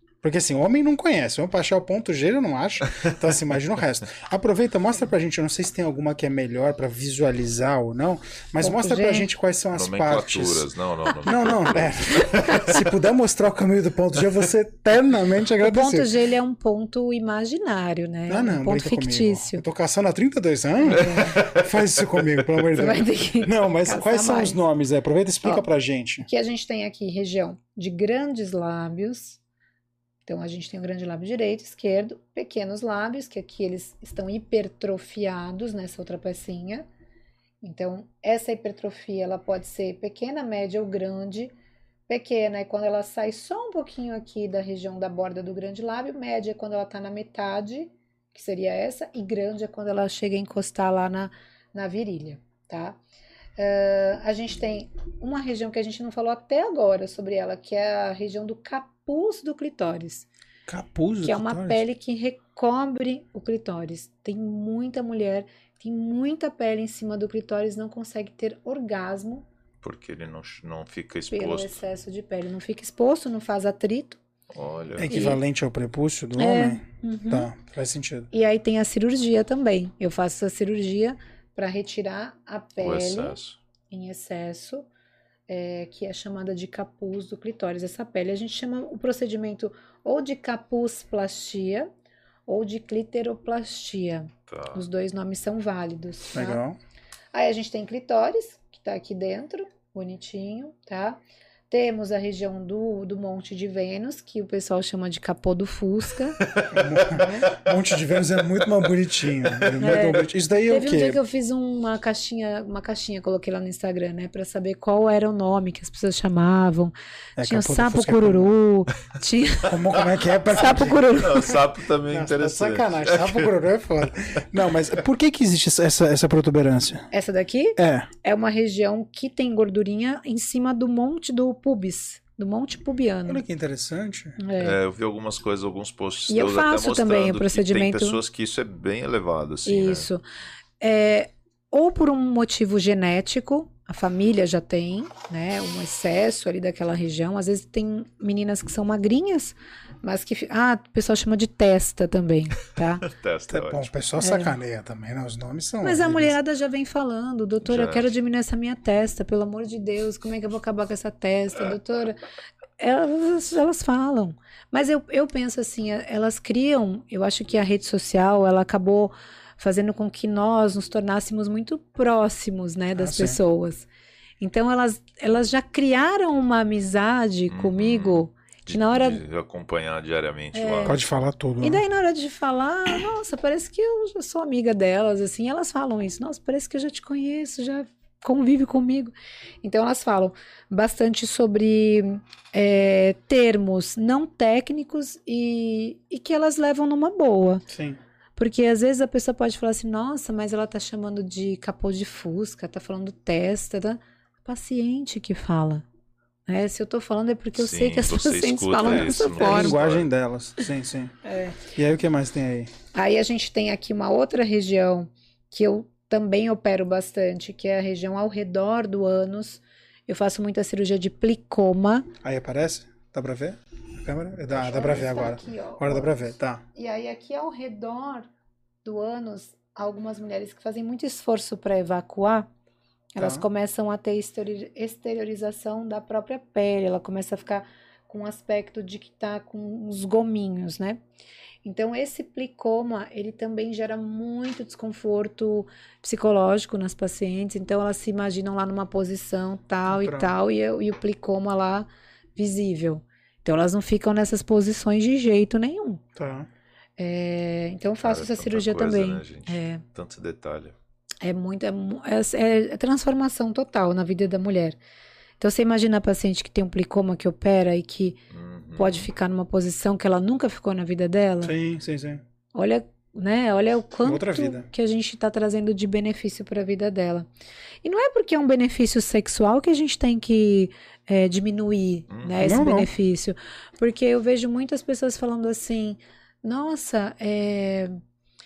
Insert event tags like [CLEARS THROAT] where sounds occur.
Porque assim, o homem não conhece. Vamos pra achar o ponto G, ele não acha. Então, assim, imagina o resto. Aproveita, mostra pra gente. Eu não sei se tem alguma que é melhor pra visualizar ou não, mas Ponto mostra G. pra gente quais são as partes. Não, não, não. Não, não, é. Se puder mostrar o caminho do ponto G, eu vou ser eternamente O ponto agradecido. G ele é um ponto imaginário, né? Ah, não, um ponto brinca comigo. fictício. Eu tô caçando há 32 anos. Faz isso comigo, pelo amor de Deus. vai ter que Não, mas quais são mais. os nomes? É, aproveita e explica Ó. pra gente. que a gente tem aqui região de grandes lábios. Então a gente tem o grande lábio direito, esquerdo, pequenos lábios, que aqui eles estão hipertrofiados nessa outra pecinha. Então essa hipertrofia ela pode ser pequena, média ou grande. Pequena é quando ela sai só um pouquinho aqui da região da borda do grande lábio, média é quando ela está na metade, que seria essa, e grande é quando ela chega a encostar lá na, na virilha, tá? Ah, a gente tem uma região que a gente não falou até agora sobre ela, que é a região do capuz do clitóris. Capuz do que é uma clitóris? pele que recobre o clitóris. Tem muita mulher, tem muita pele em cima do clitóris, não consegue ter orgasmo Porque ele não, não fica pelo exposto. excesso de pele. Não fica exposto, não faz atrito. Olha. É equivalente ao prepúcio do É. homem? Uhum. Tá, faz sentido. E aí tem a cirurgia também. Eu faço essa cirurgia para retirar a pele excesso. em excesso, é, que é chamada de capuz do clitóris. Essa pele a gente chama o procedimento ou de capusplastia ou de cliteroplastia. Tá. Os dois nomes são válidos. Tá? Legal. Aí a gente tem clitóris, que tá aqui dentro, bonitinho, tá? Temos a região do, do Monte de Vênus, que o pessoal chama de capô do Fusca. né? [LAUGHS] Monte de Vênus é muito mais bonitinho. É muito É. bonitinho. Isso daí é o Teve um dia que quê? eu fiz uma caixinha, uma caixinha, coloquei lá no Instagram, né? Pra saber qual era o nome que as pessoas chamavam. É, tinha o capô sapo é cururu, tinha [LAUGHS] Como, como é que é? Pra... [LAUGHS] sapo cururu. Não, o sapo também é Nossa, tá interessante. sacanagem. Sapo cururu é foda. Não, mas por que que existe essa- essa, essa protuberância? Essa daqui É. é uma região que tem gordurinha em cima do monte do pubis, do monte pubiano. Olha que interessante. É. É, eu vi algumas coisas, alguns posts E eu faço também o procedimento- Tem pessoas que isso é bem elevado, assim, né? Isso. É, ou por um motivo genético, a família já tem, né, um excesso ali daquela região. Às vezes tem meninas que são magrinhas, mas que. Ah, o pessoal chama de testa também, tá? [LAUGHS] Testa, é Bom, o pessoal sacaneia também, né? Os nomes são. Mas a horríveis. mulherada já vem falando, doutora, eu Já. quero diminuir essa minha testa, pelo amor de Deus, como é que eu vou acabar com essa testa, doutora? Elas, elas falam. Mas eu, eu penso assim, eh, elas criam, eu acho que a rede social, ela acabou fazendo com que nós nos tornássemos muito próximos, né, das Ah, sim. pessoas. Então elas, elas já criaram uma amizade Uhum. comigo De- na hora De acompanhar diariamente É. lá. Pode falar tudo. e né? daí, na hora de falar, [CLEARS THROAT] nossa, parece que eu já sou amiga delas, assim, elas falam isso. Nossa, parece que eu já te conheço, já convive comigo. Então, elas falam bastante sobre é, termos não técnicos e, e que elas levam numa boa. Sim. Porque às vezes a pessoa pode falar assim, nossa, mas ela tá chamando de capô de fusca, tá falando testa, tá? Paciente que fala. Né? se eu tô falando é porque eu sei Sim, que as pacientes falam isso dessa no- É a forma. linguagem delas. Sim, sim. É. E aí o que mais tem aí? Aí a gente tem aqui uma outra região que eu também opero bastante, que é a região ao redor do ânus. Eu faço muita cirurgia de plicoma. Aí aparece? Dá pra ver? A câmera? É, Dá, dá pra ver agora. aqui, ó. Agora dá pra ver, tá. E aí aqui ao redor do ânus, algumas mulheres que fazem muito esforço para evacuar, elas Tá. começam a ter exterior- exteriorização da própria pele, ela começa a ficar com um aspecto de que tá com uns gominhos, né? Então esse plicoma, ele também gera muito desconforto psicológico nas pacientes, então elas se imaginam lá numa posição tal e tal e, e o plicoma lá visível. Então elas não ficam nessas posições de jeito nenhum. Tá. É, então eu faço Cara, essa cirurgia coisa, também. né, gente? É, Tanto detalhe. É muito, é, mu- é, é transformação total na vida da mulher. Então você imagina a paciente que tem um plicoma que opera e que Uhum. pode ficar numa posição que ela nunca ficou na vida dela. Sim, sim, sim. Olha, né? Olha o quanto que a gente está trazendo de benefício para a vida dela. E não é porque é um benefício sexual que a gente tem que é, diminuir, Hum. né, esse Não, não. benefício. Porque eu vejo muitas pessoas falando assim: nossa, é,